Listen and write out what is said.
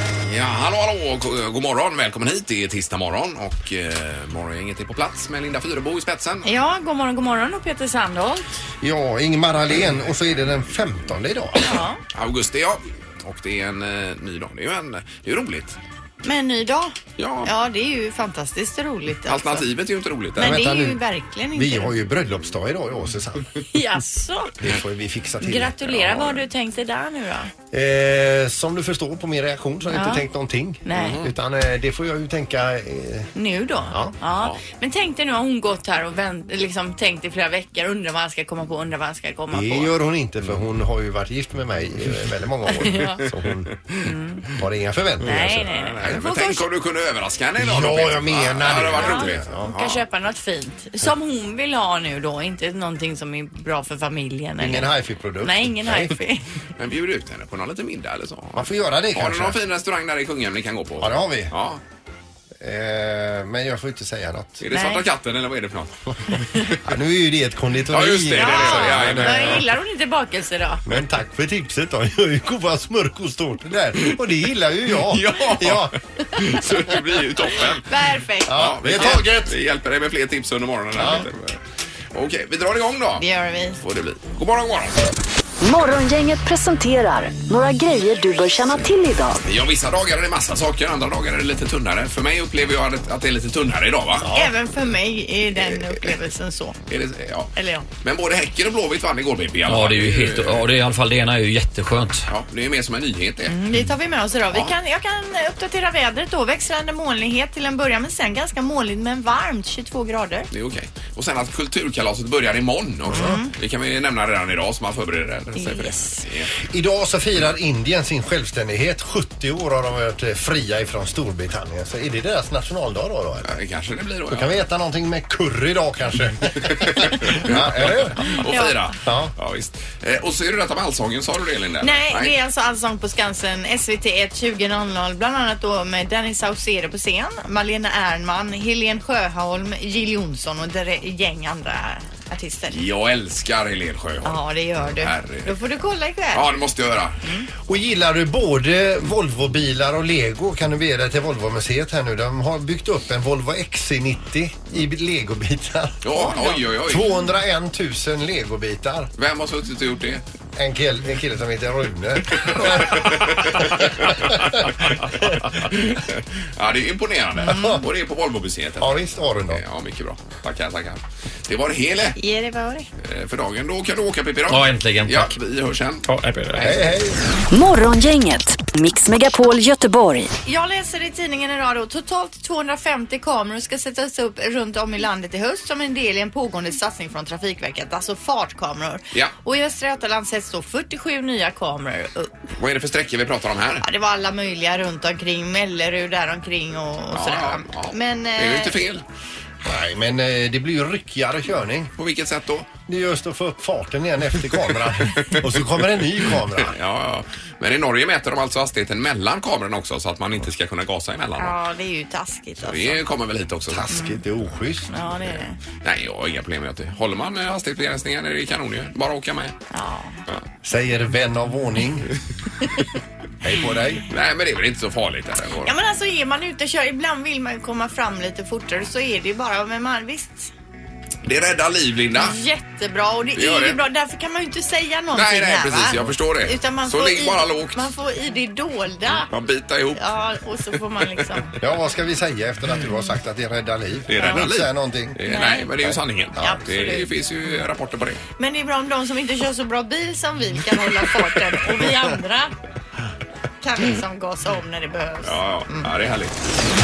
eh, morgon, välkommen hit. Det är tisdag morgon och eh, morgongänget är på plats med Linda Fyrebo i spetsen. Ja, god morgon, god morgon och Peter Sandholt. Ja, Ingmar Ahlén och så är det den 15 idag. Ja. Augusti, ja. Och det är en eh, ny dag. Det är ju en, det är ju roligt. Med en ny dag. Ja. Ja, det är ju fantastiskt roligt. Alltså. Alternativet är ju inte roligt. Men där. det vänta är ju nu. verkligen inte Vi har ju bröllopsdag idag, jag och Susanne. Jaså? Det får vi fixa till. Gratulerar, vad har du tänkt dig där nu då? Eh, som du förstår på min reaktion så har jag Ja. inte tänkt någonting. Nej. Mm. Utan eh, det får jag ju tänka. Eh, Nu då? Ja. Men tänk dig nu har hon gått här och vänt, liksom tänkt i flera veckor, undrar vad han ska komma på, undrar vad han ska komma det på. gör hon inte för hon har ju varit gift med mig eh, väldigt många år. Ja. Mm. Så hon har inga förväntningar. Nej, så. nej, nej. Nej, Hon men får tänk kanske- om du kunde överraska henne idag Ja, då, Peter. jag menar Ja, det. det. hade varit Ja. roligt. Hon kan köpa något fint. Som hon vill ha nu då, inte någonting som är bra för familjen. Ingen eller? hifi-produkt. Nej, ingen hifi. Men bjud ut henne på någon liten middag eller så. Man får göra det Har du någon kanske. fin restaurang där i Kungälv ni kan gå på? Ja, det har vi. Ja. Eh, men jag får inte säga något. Är det Nej. Svarta katten eller vad är det för något? Ja, nu är ju det ett konditori. Ja, just det, det är det. alltså. Ja, Men, ja, eh, ja. Jag gillar hon inte bakelse då? Men tack för tipset då. Jag är ju goda smörkostårtor där. Och det gillar ju jag. Ja. ja. Så det blir ju toppen. Perfekt. Ja, vi det är kan- taget. Vi hjälper dig med fler tips under morgonen. Här, Peter. Okej, vi drar igång då. Det gör vi. Får det bli. God morgon, god morgon. Morgongänget presenterar några grejer du bör känna till idag. Ja, vissa dagar är det massa saker, andra dagar är det lite tunnare. För mig upplever jag att- att det är lite tunnare idag, va? Även för mig är den upplevelsen så. Är det, ja. Eller ja. Men både Häcken och Blåvitt vann igår, Pippi. i alla Ja, fall. det är ju helt, ja, det är i alla fall det ena är ju jätteskönt. Ja, det är ju mer som en nyhet det. Det tar vi med oss idag. Vi Ja. kan, jag kan uppdatera vädret då. Växlande molnighet till en början men sen ganska molnigt men varmt, 22 grader. Det är okej. Och sen att kulturkalaset börjar imorgon också. Det kan vi ju nämna redan idag så man förbereder sig för det. Yes. Idag så firar Indien sin självständighet. 70 år har de varit eh, fria ifrån Storbritannien. Så är det deras nationaldag då? då eller? Ja, det kanske det blir då. Då kan vi äta någonting med curry idag kanske. ja, eller? Och Ja. fira. Ja. Ja. visst. Eh, Och så är det detta med Allsången, sa du det Linda? Nej, det är alltså Allsång på Skansen SVT 1 20.00 bland annat då med Dennis Saucedo på scen, Malena Ernman, Helene Sjöholm, Jill Johnson och ett gäng andra artister. Jag älskar Helene Sjöholm. Ja, det gör du. Herre. Då får du kolla ikväll. Ja, det måste jag göra. Och gillar du både Volvobilar och Lego kan du bege dig till Volvomuseet här nu. De har byggt upp en Volvo XC90 i Legobitar. Ja, oj, oj, oj. 201 000 Legobitar. Vem har suttit och gjort det? En kille, en kille som heter Rune. ja, det är imponerande. Och det är på Volvomuseet. Ja visst har den då. Ja, mycket bra. Tackar, tackar. Det var det hela Ge det vad det. eh, för dagen. Då kan du åka Pippi då. Ja, äntligen. Ja, Tack. vi hörs sen. Ja, Hej hej. Morgongänget, Mix Megapol Göteborg. Jag läser i tidningen idag då totalt 250 kameror ska sättas upp runt om i landet i höst som en del i en pågående satsning från Trafikverket, alltså fartkameror. Ja. Och i Västra Götaland sätts då 47 nya kameror upp. Vad är det för sträckor vi pratar om här? Ja, det var alla möjliga runt omkring, Mellerud där omkring och, och sådär. Men, det är ju eh, inte fel. Nej men eh, det blir ju ryckigare körning. På vilket sätt då? Det är just att få upp farten igen efter kameran. Och så kommer en ny kamera. Ja, ja. Men i Norge mäter de alltså hastigheten mellan kamerorna också så att man inte ska kunna gasa emellan. då. Ja, det är ju taskigt alltså. Det kommer väl hit också. Taskigt, det är oschysst. Ja, det är det. Nej, jag har inga problem med det. Håller man eh, hastighetsbegränsningen är det kanon ju. Bara åka med. Ja. Säger vän av ordning. hej på dig. Nej, men det är väl inte så farligt. Eller? ja, men alltså är man ute och kör, ibland vill man ju komma fram lite fortare så är det ju bara, men man, visst. Det räddar liv, Linda. Jättebra och det, Det gör är ju det. bra. Därför kan man ju inte säga någonting Nej, nej, här, precis. va? Jag förstår det. Utan man Så får ligg i- bara lågt. Mm. Man får i det dolda. Man bitar ihop. Ja, och så får man liksom... Ja vad ska vi säga efter att du har sagt att det räddar liv? Det räddar Jag vill inte liv. Säga någonting. Eh, Nej, men det är ju sanningen. Ja, det absolut. finns ju rapporter på det. Men det är bra om de som inte kör så bra bil som vi kan hålla farten och vi andra kan liksom gasa om när det behövs. Ja, ja. ja det är härligt.